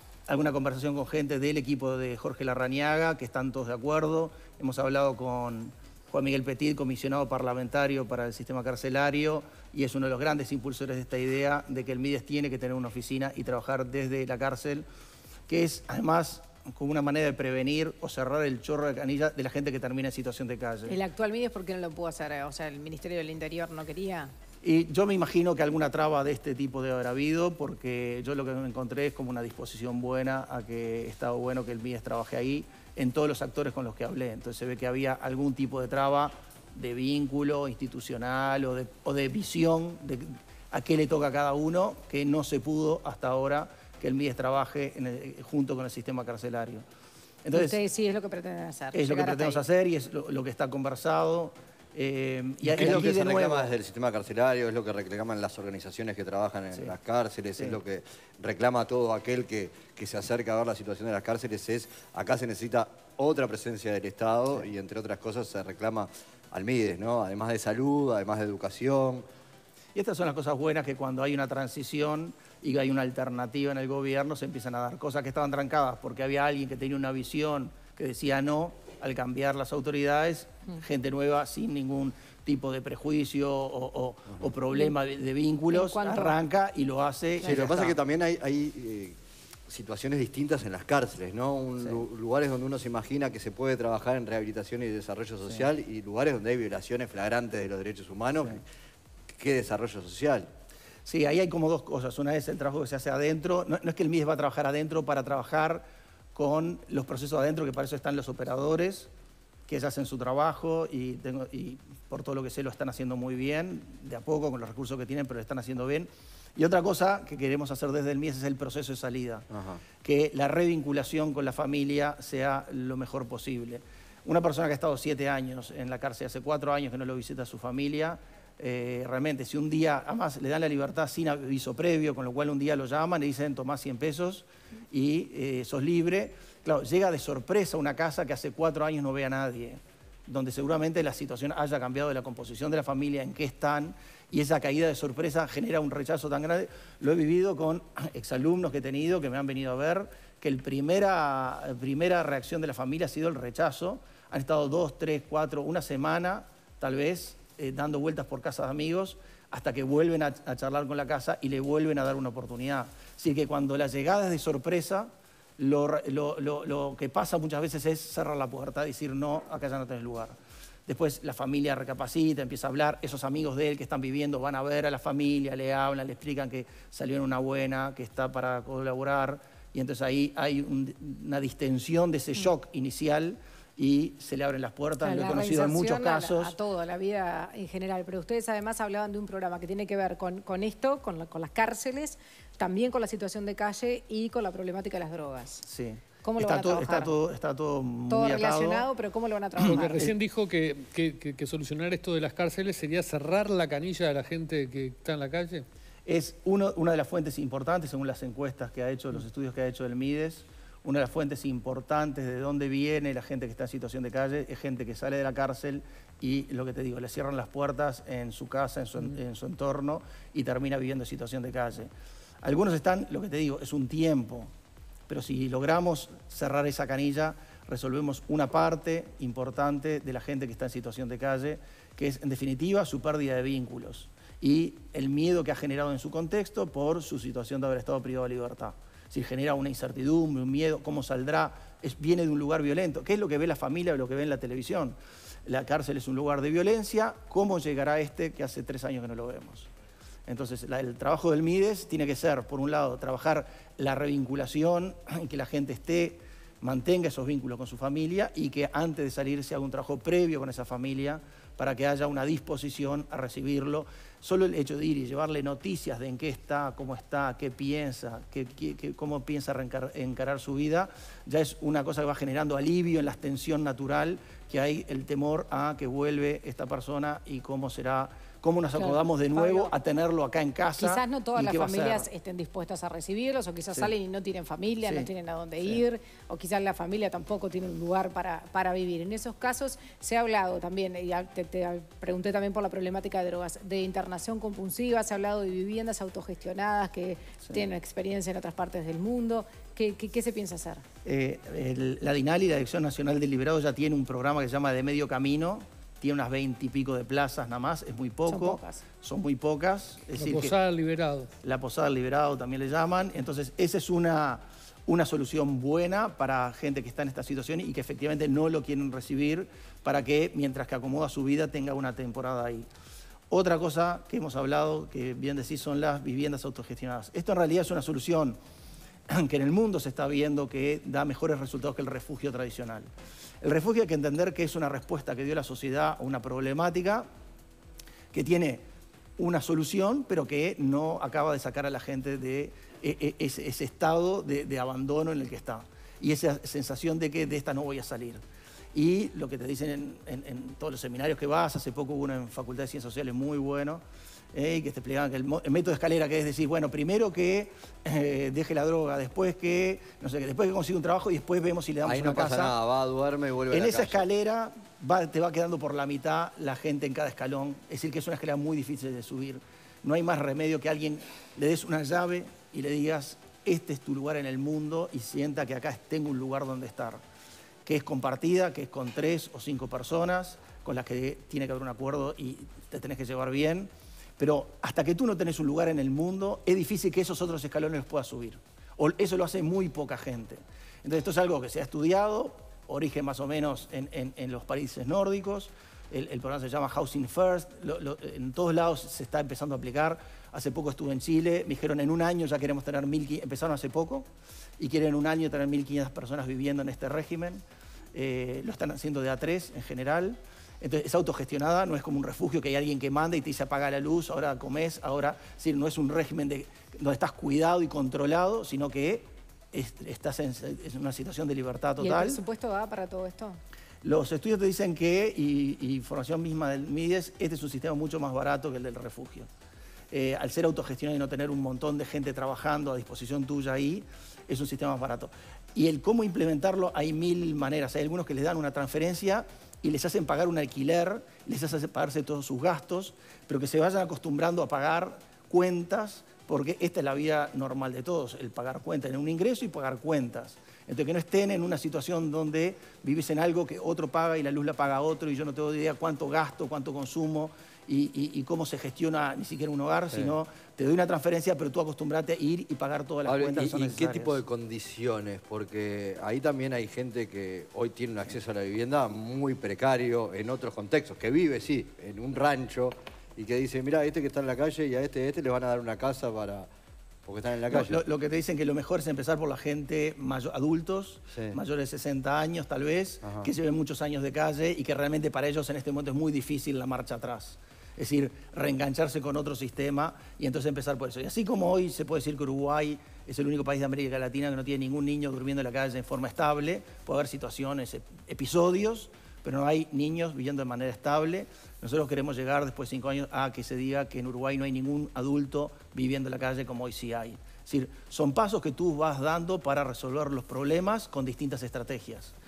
alguna conversación con gente del equipo de Jorge Larrañaga, que están todos de acuerdo. Hemos hablado con Juan Miguel Petit, comisionado parlamentario para el sistema carcelario, y es uno de los grandes impulsores de esta idea de que el MIDES tiene que tener una oficina y trabajar desde la cárcel, que es además como una manera de prevenir o cerrar el chorro de canilla de la gente que termina en situación de calle. El actual MIDES, ¿por qué no lo pudo hacer? O sea, el Ministerio del Interior no quería. Y yo me imagino que alguna traba de este tipo debe haber habido, porque yo lo que me encontré es como una disposición buena a que estaba bueno que el MIES trabaje ahí en todos los actores con los que hablé. Entonces se ve que había algún tipo de traba de vínculo institucional o de, o de visión de a qué le toca a cada uno, que no se pudo hasta ahora que el MIES trabaje en el- junto con el sistema carcelario. Entonces, Ustedes sí es lo que pretenden hacer. es lo que pretendemos hacer y es lo, lo que está conversado. Eh, y es lo que se reclama desde el sistema carcelario, es lo que reclaman las organizaciones que trabajan en Sí. las cárceles, Sí. es lo que reclama todo aquel que, que se acerca a ver la situación de las cárceles, es acá se necesita otra presencia del Estado y entre otras cosas se reclama al MIDES, ¿no? Además de salud, además de educación. Y estas son las cosas buenas que cuando hay una transición y hay una alternativa en el gobierno se empiezan a dar cosas que estaban trancadas porque había alguien que tenía una visión que decía no al cambiar las autoridades, gente nueva sin ningún tipo de prejuicio o, problema de, vínculos, arranca y lo hace. Sí, lo que pasa es que también hay, eh, situaciones distintas en las cárceles, ¿no? Lugares donde uno se imagina que se puede trabajar en rehabilitación y desarrollo social y lugares donde hay violaciones flagrantes de los derechos humanos. ¿Qué desarrollo social? Sí, ahí hay como dos cosas. Una es el trabajo que se hace adentro. No, es que el MIDES va a trabajar adentro para trabajar con los procesos adentro, que para eso están los operadores, que ellos hacen su trabajo y, tengo, y por todo lo que sé lo están haciendo muy bien, de a poco, con los recursos que tienen, pero lo están haciendo bien. Y otra cosa que queremos hacer desde el MIES es el proceso de salida, que la revinculación con la familia sea lo mejor posible. Una persona que ha estado siete años en la cárcel, hace cuatro años que no lo visita a su familia, eh, realmente si un día, además le dan la libertad sin aviso previo, con lo cual un día lo llaman, y dicen tomás 100 pesos y eh, sos libre, claro, llega de sorpresa a una casa que hace cuatro años no ve a nadie donde seguramente la situación haya cambiado de la composición de la familia, en qué están, y esa caída de sorpresa genera un rechazo tan grande. Lo he vivido con exalumnos que he tenido, que me han venido a ver, que la primera, primera reacción de la familia ha sido el rechazo. Han estado dos, tres, cuatro, una semana, tal vez, eh, dando vueltas por casas de amigos, hasta que vuelven a, charlar con la casa y le vuelven a dar una oportunidad. Así que cuando la llegada es de sorpresa, lo, que pasa muchas veces es cerrar la puerta, decir no, acá ya no tenés lugar. Después la familia recapacita, empieza a hablar, esos amigos de él que están viviendo van a ver a la familia, le hablan, le explican que salió en una buena, que está para colaborar, y entonces ahí hay una distensión de ese mm. shock inicial y se le abren las puertas, lo he conocido en muchos casos. A, a, todo, a la vida en general. Pero ustedes además hablaban de un programa que tiene que ver con, con esto, con, con, las cárceles, también con la situación de calle y con la problemática de las drogas. Sí. ¿Cómo lo está van a todo, Está todo, está todo muy Todo relacionado, pero ¿cómo lo van a trabajar? Porque recién dijo que, que, solucionar esto de las cárceles sería cerrar la canilla de la gente que está en la calle. Es uno, una de las fuentes importantes, según las encuestas que ha hecho, los estudios que ha hecho el MIDES, una de las fuentes importantes de dónde viene la gente que está en situación de calle es gente que sale de la cárcel y lo que te digo, le cierran las puertas en su casa, en su, entorno y termina viviendo en situación de calle. Algunos están, lo que te digo, es un tiempo, pero si logramos cerrar esa canilla, resolvemos una parte importante de la gente que está en situación de calle, que es en definitiva su pérdida de vínculos y el miedo que ha generado en su contexto por su situación de haber estado privado de libertad si genera una incertidumbre, un miedo, cómo saldrá, es, viene de un lugar violento. ¿Qué es lo que ve la familia o lo que ve en la televisión? La cárcel es un lugar de violencia, ¿cómo llegará este que hace tres años que no lo vemos? Entonces, el trabajo del MIDES tiene que ser, por un lado, trabajar la revinculación, que la gente esté, mantenga esos vínculos con su familia y que antes de salir se haga un trabajo previo con esa familia para que haya una disposición a recibirlo. Solo el hecho de ir y llevarle noticias de en qué está, cómo está, qué piensa, qué, cómo piensa encarar su vida, ya es una cosa que va generando alivio en la tensión natural que hay el temor a que vuelve esta persona y cómo será cómo nos acomodamos de nuevo a tenerlo acá en casa. Quizás no todas las familias estén dispuestas a recibirlos, o quizás salen y no tienen familia, no tienen a dónde ir, o quizás la familia tampoco tiene un lugar para, para vivir. En esos casos se ha hablado también, y te, pregunté también por la problemática de drogas, de internación compulsiva, se ha hablado de viviendas autogestionadas que tienen experiencia en otras partes del mundo. ¿Qué, se piensa hacer? Eh, la DINAL y la Dirección Nacional del Liberado ya tiene un programa que se llama De Medio Camino, tiene unas 20 y pico de plazas nada más, es muy poco. Son pocas. Son muy pocas. la posada liberado. La posada liberado también le llaman. Entonces, esa es una, una solución buena para gente que está en esta situación y que efectivamente no lo quieren recibir para que mientras que acomoda su vida tenga una temporada ahí. Otra cosa que hemos hablado, que bien decís, son las viviendas autogestionadas. Esto en realidad es una solución que en el mundo se está viendo que da mejores resultados que el refugio tradicional. El refugio hay que entender que es una respuesta que dio la sociedad a una problemática que tiene una solución, pero que no acaba de sacar a la gente de e, e, ese, estado de, abandono en el que está. Y esa sensación de que de esta no voy a salir. Y lo que te dicen en, en todos los seminarios que vas, hace poco hubo uno en Facultad de Ciencias Sociales muy bueno, eh, que te explicaban que el, método de escalera, que es decir, bueno, primero que eh, deje la droga, después que, no sé, que después que consiga un trabajo y después vemos si le damos Ahí no pasa nada, va, duerme y vuelve En a esa escalera te va quedando por la mitad la gente en cada escalón, es decir, que es una escalera muy difícil de subir. no hay más remedio que alguien le des una llave y le digas, este es tu lugar en el mundo y sienta que acá tengo un lugar donde estar, que es compartida, que es con tres o cinco personas, con las que tiene que haber un acuerdo y te tenés que llevar bien. Pero hasta que tú no tenés un lugar en el mundo, es difícil que esos otros escalones los puedas subir. O eso lo hace muy poca gente. Entonces esto es algo que se ha estudiado, origen más o menos en, los países nórdicos. El, programa se llama Housing First. en todos lados se está empezando a aplicar. Hace poco estuve en Chile, me dijeron en un año ya queremos tener 1.500, empezaron hace poco, y quieren en un año tener 1.500 personas viviendo en este régimen. Eh, lo están haciendo de A3 en general. Entonces es autogestionada, no es como un refugio que hay alguien que manda y te dice apaga la luz, ahora comes, ahora... Es no es un régimen de, donde estás cuidado y controlado, sino que estás en, una situación de libertad total. ¿Y el presupuesto da para todo esto? Los estudios te dicen que, y, información misma del MIDES, este es un sistema mucho más barato que el del refugio. Eh, al ser autogestionado y no tener un montón de gente trabajando a disposición tuya ahí, es un sistema más barato. Y el cómo implementarlo, hay mil maneras. Hay algunos que les dan una transferencia y les hacen pagar un alquiler, les hacen pagarse todos sus gastos, pero que se vayan acostumbrando a pagar cuentas porque esta es la vida normal de todos, el pagar cuentas, tener un ingreso y pagar cuentas. Entonces, que no estén en una situación donde vives en algo que otro paga y la luz la paga otro y yo no tengo idea cuánto gasto, cuánto consumo y, cómo se gestiona ni siquiera un hogar, sino te doy una transferencia, pero tú acostumbrate a ir y pagar todas las cuentas. ¿Y, ¿Y qué tipo de condiciones? Porque ahí también hay gente que hoy tiene un acceso a la vivienda muy precario en otros contextos, que vive, sí, en un rancho, y que dice, mira, este que está en la calle y a este, este le van a dar una casa para... Porque están en la calle. lo, que te dicen que lo mejor es empezar por la gente mayor, adultos, mayores de 60 años tal vez, que lleven muchos años de calle y que realmente para ellos en este momento es muy difícil la marcha atrás. Es decir, reengancharse con otro sistema y entonces empezar por eso. Y así como hoy se puede decir que Uruguay es el único país de América Latina que no tiene ningún niño durmiendo en la calle en forma estable, puede haber situaciones, episodios pero no hay niños viviendo de manera estable. Nosotros queremos llegar después de cinco años a que se diga que en Uruguay no hay ningún adulto viviendo en la calle como hoy sí hay. Es decir, son pasos que tú vas dando para resolver los problemas con distintas estrategias.